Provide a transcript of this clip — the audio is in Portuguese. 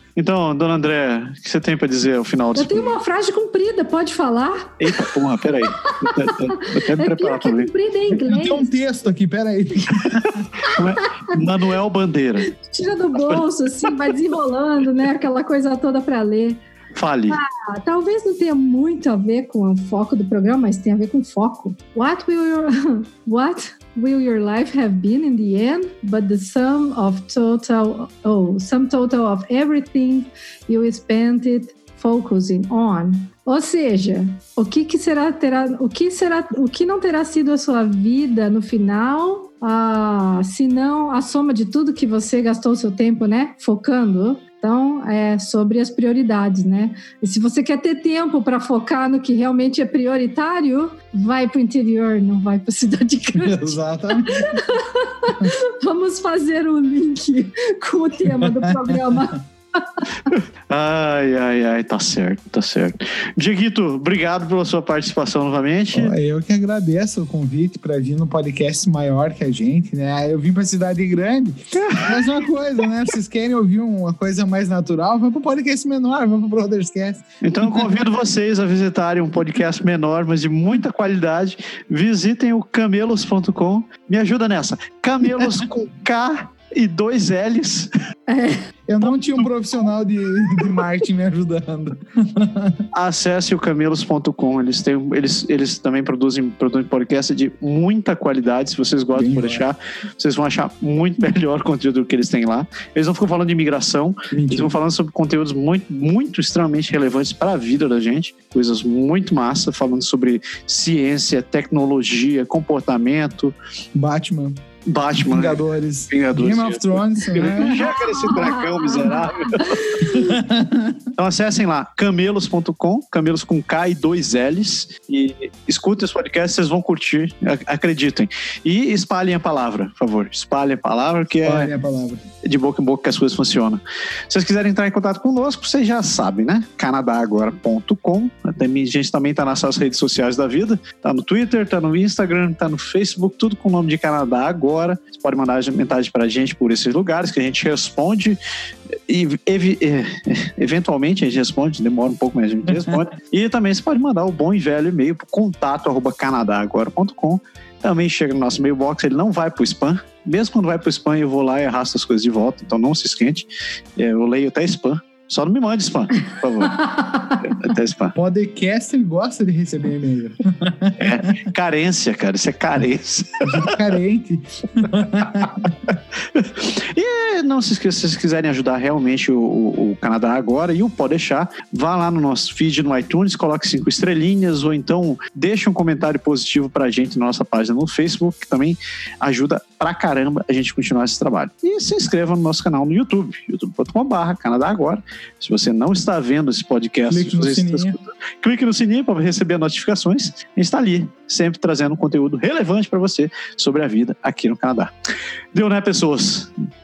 Então, dona André, o que você tem para dizer ao final Eu tenho uma frase comprida, pode falar? Eita, porra, peraí. Eu até, eu até me É preparar pior que é ler. comprida em Tem inglês. um texto aqui, peraí. É? Manuel Bandeira. Tira do bolso, assim, vai desenrolando, né? Aquela coisa toda para ler. Fale. Ah, talvez não tenha muito a ver com o foco do programa, mas tem a ver com foco. What will your What will your life have been in the end? But the sum of total oh, sum total of everything you spent it focusing on. Ou seja, o que, que será terá o que será o que não terá sido a sua vida no final? Ah, se não a soma de tudo que você gastou o seu tempo, né, focando. Então, é sobre as prioridades, né? E se você quer ter tempo para focar no que realmente é prioritário, vai para o interior, não vai para a cidade grande. Exatamente. Vamos fazer um link com o tema do programa. Ai, ai, ai, tá certo, tá certo. Dieguito, obrigado pela sua participação novamente. Eu que agradeço o convite para vir no podcast maior que a gente, né? Eu vim para cidade grande, mas uma coisa, né? Vocês querem ouvir uma coisa mais natural? Vamos para podcast menor, vamos para o Brotherscast. Então eu convido vocês a visitarem um podcast menor, mas de muita qualidade. Visitem o camelos.com. Me ajuda nessa. Camelos com K e dois L's. Eu não tinha um profissional de, de marketing me ajudando. Acesse o camelos.com. Eles, têm, eles, eles também produzem, produzem podcast de muita qualidade. Se vocês gostam Bem por deixar, vocês vão achar muito melhor o conteúdo que eles têm lá. Eles não ficam falando de imigração, eles Mentira. vão falando sobre conteúdos muito, muito extremamente relevantes para a vida da gente. Coisas muito massa, falando sobre ciência, tecnologia, comportamento, Batman, Batman, Vingadores, Vingadores. Game of Thrones, né? Chega desse dragão miserável. então acessem lá, camelos.com, camelos com K e dois L's, e escutem os podcasts, vocês vão curtir, ac- acreditem. E espalhem a palavra, por favor. Espalhem a palavra, que é Olha a palavra. De boca em boca que as coisas funcionam. Se vocês quiserem entrar em contato conosco, vocês já sabem, né? canadagora.com. A gente também está nas nossas redes sociais da vida. Tá no Twitter, tá no Instagram, tá no Facebook, tudo com o nome de Canadá Agora. Você pode mandar mensagem pra gente por esses lugares que a gente responde e evi- eh, eventualmente a gente responde, demora um pouco, mas a gente responde. e também você pode mandar o bom e velho e-mail pro contato arroba canadagora.com. Também chega no nosso mailbox, ele não vai pro spam. Mesmo quando vai pro spam, eu vou lá e arrasto as coisas de volta, então não se esquente. É, Eu leio até spam. Só não me mande spam, por favor. até spam. Podcast ele gosta de receber e-mail. Carência, cara, isso é carência. A gente é carente. E não se esqueça, se vocês quiserem ajudar realmente o, o- o Canadá agora e o Pode Deixar, vá lá no nosso feed no iTunes, coloque cinco estrelinhas ou então deixe um comentário positivo pra gente na nossa página no Facebook, que também ajuda pra caramba a gente continuar esse trabalho. E se inscreva no nosso canal no YouTube, youtube.com.br Canadá Agora. Se você não está vendo esse podcast, Clique no sininho. clique no sininho para receber notificações. A gente está ali, sempre trazendo conteúdo relevante para você sobre a vida aqui no Canadá. Deu, né, pessoas?